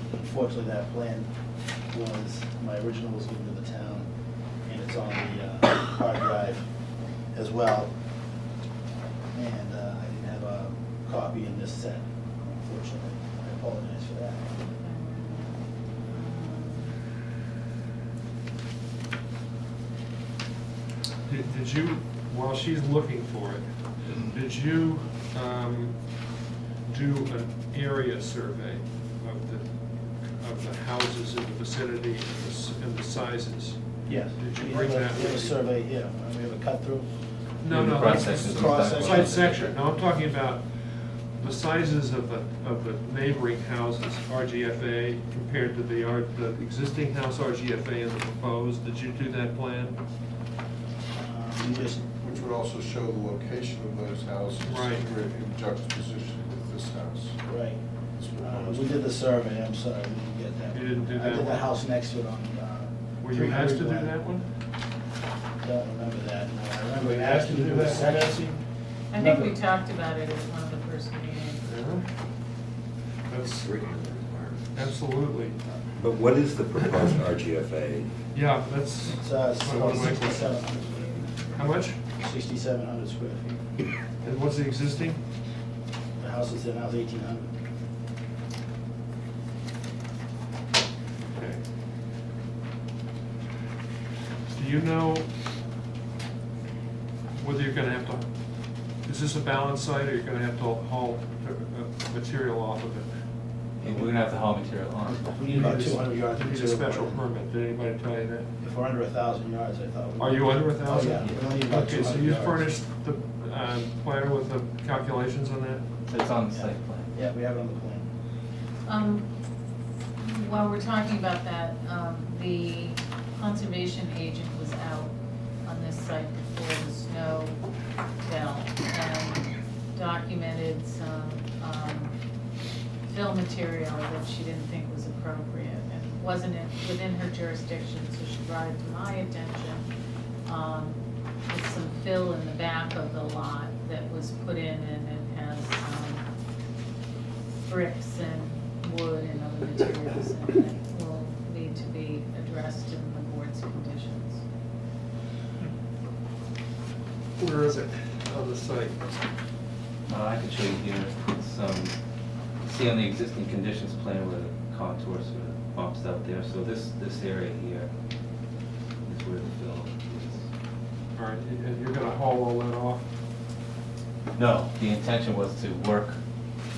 Unfortunately, that plan was, my original was given to the town, and it's on the uh, hard drive as well. And uh, I didn't have a copy in this set, unfortunately. I apologize for that. Did did you, while she's looking for it, did you um, do an area survey of the, of the houses in the vicinity and the s- and the sizes? Yes. Did you We bring have a- that We have a with you? survey here, Uh, we have a cut through. No, no. Cross that's- sections. Cross Side section. side section, no, I'm talking about the sizes of the, of the neighboring houses, RGFA compared to the, R- the existing house RGFA and the proposed, did you do that plan? Um, We just Which would also show the location of those houses. Right. In juxtaposition with this house. Right. That's what I Uh, was- We did the survey, I'm sorry, we didn't get that. You didn't do I that did the one? house next to it on. uh, Were you asked to do 300 that one? Don't remember that, no, I remember we asked to do a section. I think we talked about it at one of the first meetings. That's, It's written in the requirements. absolutely, But what is the proposed RGFA? yeah, that's, It's uh, That's one of my questions. sixty-seven hundred, how much? sixty-seven hundred square feet. And what's the existing? The house is in, now is eighteen hundred. Okay. Do you know whether you're gonna have to, is this a balance site or you're gonna have to haul uh, material off of it? And we're gonna have to haul material on. We need about two hundred yards. You of need a material. special permit, did anybody tell you that? If we're under a thousand yards, I thought. we- Are you under a thousand? Oh, yeah, we only need about Okay, so 200 you yards. furnished the uh, planner with the calculations on that? It's on the Yeah. site plan. Yeah, we have it on the plan. Um, while we're talking about that, um, the conservation agent was out on this site before the snow fell and documented some, um, fill material that she didn't think was appropriate and wasn't in- within her jurisdiction, so she brought it to my attention. Um, There's some fill in the back of the lot that was put in and it has um, bricks and wood and other materials and that will need to be addressed in the board's conditions. Where is it on the site? Uh, I can show you here, it's, um, see on the existing conditions plan where the contour sort of bumps out there, so this, this area here is where the fill is. All right, and you're gonna haul all that off? No, the intention was to work